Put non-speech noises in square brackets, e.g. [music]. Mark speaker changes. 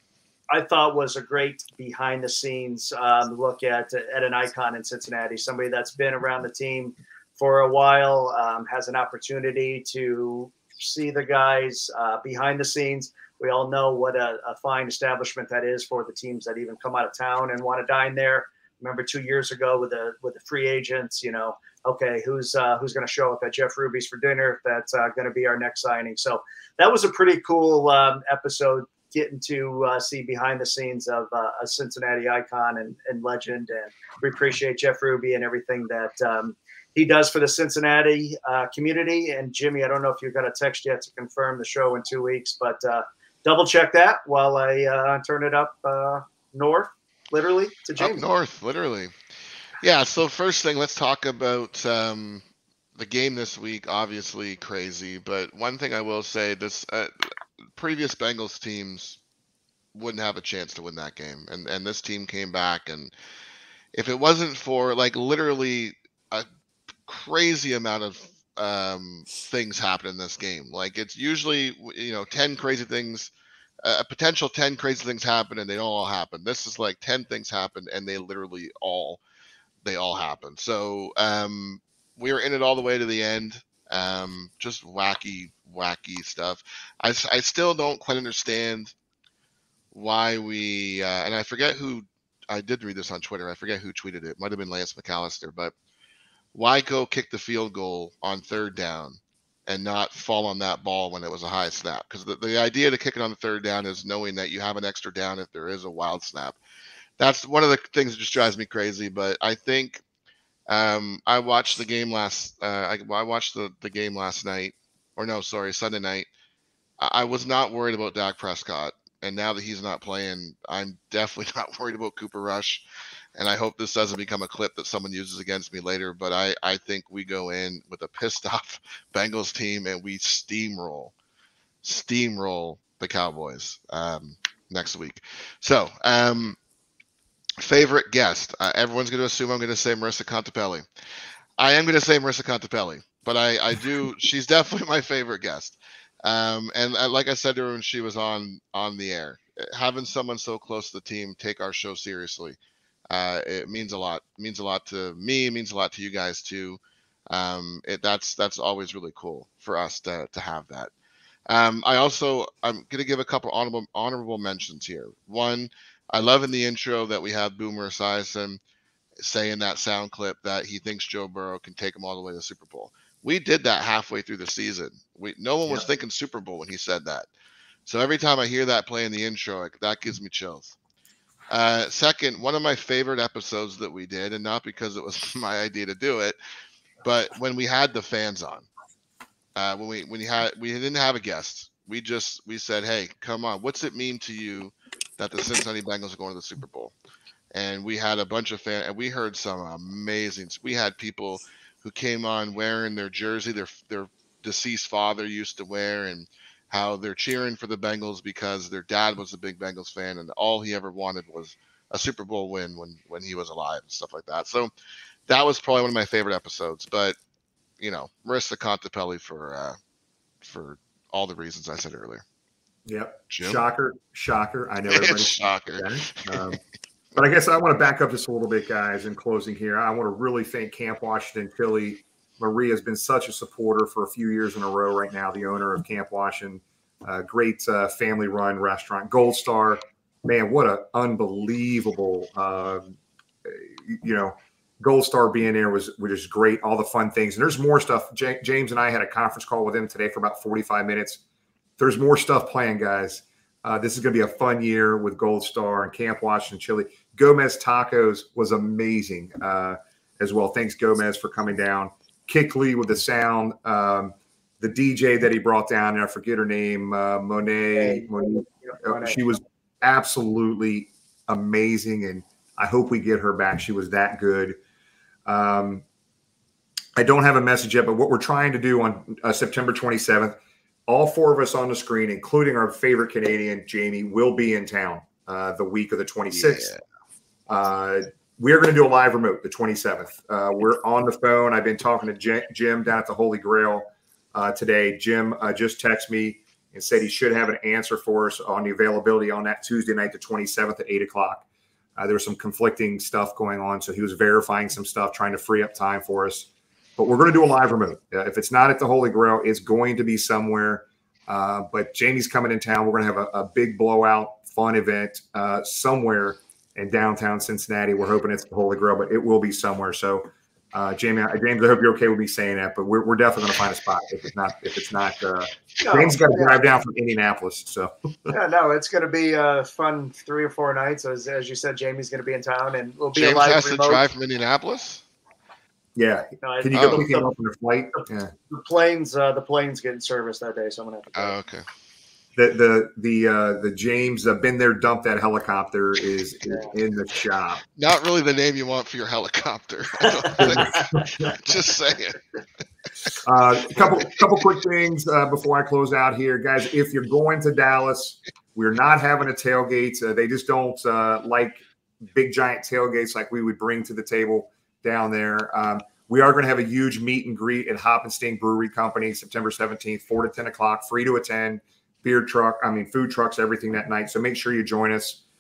Speaker 1: I thought was a great behind the scenes um, look at at an icon in Cincinnati, somebody that's been around the team for a while, um, has an opportunity to see the guys uh, behind the scenes. We all know what a, a fine establishment that is for the teams that even come out of town and want to dine there. Remember two years ago with the with the free agents, you know, okay, who's uh, who's going to show up at Jeff Ruby's for dinner? That's uh, going to be our next signing. So that was a pretty cool um, episode getting to uh, see behind the scenes of uh, a Cincinnati icon and, and legend. And we appreciate Jeff Ruby and everything that um, he does for the Cincinnati uh, community. And Jimmy, I don't know if you got a text yet to confirm the show in two weeks, but uh, double check that while I uh, turn it up uh, north, literally to
Speaker 2: Up north, literally. Yeah. So first thing, let's talk about um, the game this week. Obviously crazy, but one thing I will say: this uh, previous Bengals teams wouldn't have a chance to win that game, and and this team came back, and if it wasn't for like literally a crazy amount of um, things happen in this game, like it's usually you know ten crazy things. A potential 10 crazy things happen and they don't all happen. This is like 10 things happen and they literally all they all happen. So um, we were in it all the way to the end. Um, just wacky, wacky stuff. I still don't quite understand why we, uh, and I forget who, I did read this on Twitter. I forget who tweeted it. Might have been Lance McAllister, but why go kick the field goal on third down and not fall on that ball when it was a high snap? Because the, the idea to kick it on the third down is knowing that you have an extra down if there is a wild snap that's one of the things that just drives me crazy. But I think um, I watched the game last. Uh, I, I watched the, the game last night, or no, sorry, Sunday night. I, I was not worried about Dak Prescott, and now that he's not playing, I'm definitely [laughs] not worried about Cooper Rush. And I hope this doesn't become a clip that someone uses against me later. But I, I think we go in with a pissed [laughs] off Bengals team and we steamroll, steamroll the Cowboys um, next week. So, um, favorite guest. Uh, everyone's going to assume I'm going to say Marissa Contepelli. I am going to say Marissa Contepelli, but I, I do. [laughs] she's definitely my favorite guest. Um, and uh, like I said to her when she was on on the air, having someone so close to the team take our show seriously, uh, it means a lot. It means a lot to me. It means a lot to you guys too. Um, it, that's that's always really cool for us to to have that. Um, I also I'm going to give a couple honorable honorable mentions here. One, I love in the intro that we have Boomer Esiason saying that sound clip that he thinks Joe Burrow can take him all the way to the Super Bowl. We did that halfway through the season. We no one was
Speaker 1: Yeah.
Speaker 2: thinking Super Bowl when he said that. So every time I hear that play in the intro, that gives me chills. Uh, second, one of my favorite episodes that we did, and not because it was [laughs] my idea to do it, but when we had the fans on, uh, when we when you had we didn't have a guest, we just we said, hey, come on, what's it mean to you that the Cincinnati Bengals are going to the Super Bowl? And we had a bunch of fans, and we heard some amazing. We had people who came on wearing their jersey their their deceased father used to wear, and how they're cheering for the Bengals because their dad was a big Bengals fan, and all he ever wanted was a Super Bowl win when when he was alive and stuff like that. So that was probably one of my favorite episodes. But you know, Marissa Contepelli for uh, for all the reasons I said earlier.
Speaker 3: Yep.
Speaker 2: Jim?
Speaker 3: Shocker. Shocker. I know [laughs]
Speaker 2: shocker.
Speaker 3: Um, but I guess I want to back up just a little bit, guys, in closing here. I want to really thank Camp Washington Philly. Maria has been such a supporter for a few years in a row right now, the owner of Camp Washington. Uh, great uh, family run restaurant. Gold Star. Man, what an unbelievable, um, you know, Gold Star being there was, was just great. All the fun things. And there's more stuff. Ja- James and I had a conference call with him today for about 45 minutes. There's more stuff planned, guys. Uh, this is going to be a fun year with Gold Star and Camp Washington Chili. Gomez Tacos was amazing uh, as well. Thanks, Gomez, for coming down. Kickley with the sound. Um, the DJ that he brought down, and I forget her name, uh, Monet. Monet uh, she was absolutely amazing, and I hope we get her back. She was that good. Um, I don't have a message yet, but what we're trying to do on uh, September 27th, all four of us on the screen, including our favorite Canadian, Jamie, will be in town uh, the week of the 26th. Uh, we're going to do a live remote the 27th. Uh, we're on the phone. I've been talking to Jim down at the Holy Grail uh, today. Jim uh, just texted me and said he should have an answer for us on the availability on that Tuesday night, the 27th at 8 o'clock. Uh, there was some conflicting stuff going on. So he was verifying some stuff, trying to free up time for us. But we're going to do a live remote. Uh, if it's not at the Holy Grail, it's going to be somewhere. Uh, but Jamie's coming in town. We're going to have a, a big blowout, fun event somewhere in downtown Cincinnati. We're hoping it's the Holy Grail, but it will be somewhere. So, uh, Jamie, I- James, I hope you're okay with me saying that. But we're, we're definitely going to find a spot if it's not if it's not. Uh,
Speaker 1: No,
Speaker 3: James got to
Speaker 1: yeah.
Speaker 3: drive down from Indianapolis. So [laughs]
Speaker 1: yeah, no, it's going to be a fun three or four nights. As, as you said, Jamie's going to be in town, and we'll be a
Speaker 2: James
Speaker 1: live
Speaker 2: has to drive from Indianapolis.
Speaker 3: Yeah.
Speaker 1: No,
Speaker 3: Can you
Speaker 1: I-
Speaker 3: go
Speaker 1: Oh.
Speaker 3: pick him up on the flight? Yeah.
Speaker 1: The planes, uh, the planes getting service that day, so I'm gonna have to.
Speaker 2: Oh, okay.
Speaker 3: The the the uh, the James uh, been there, dumped that helicopter is in the shop.
Speaker 2: Not really the name you want for your helicopter. [laughs] I don't think. [laughs] Just saying.
Speaker 3: Uh, a couple couple quick things uh, before I close out here, guys. If you're going to Dallas, we're not having a tailgate. Uh, they just don't uh, like big giant tailgates like we would bring to the table down there. Um, we are going to have a huge meet and greet at Hoppenstein Brewery Company September 17th, 4 to 10 o'clock, free to attend. Beer truck, I mean, food trucks, everything that night. So make sure you join us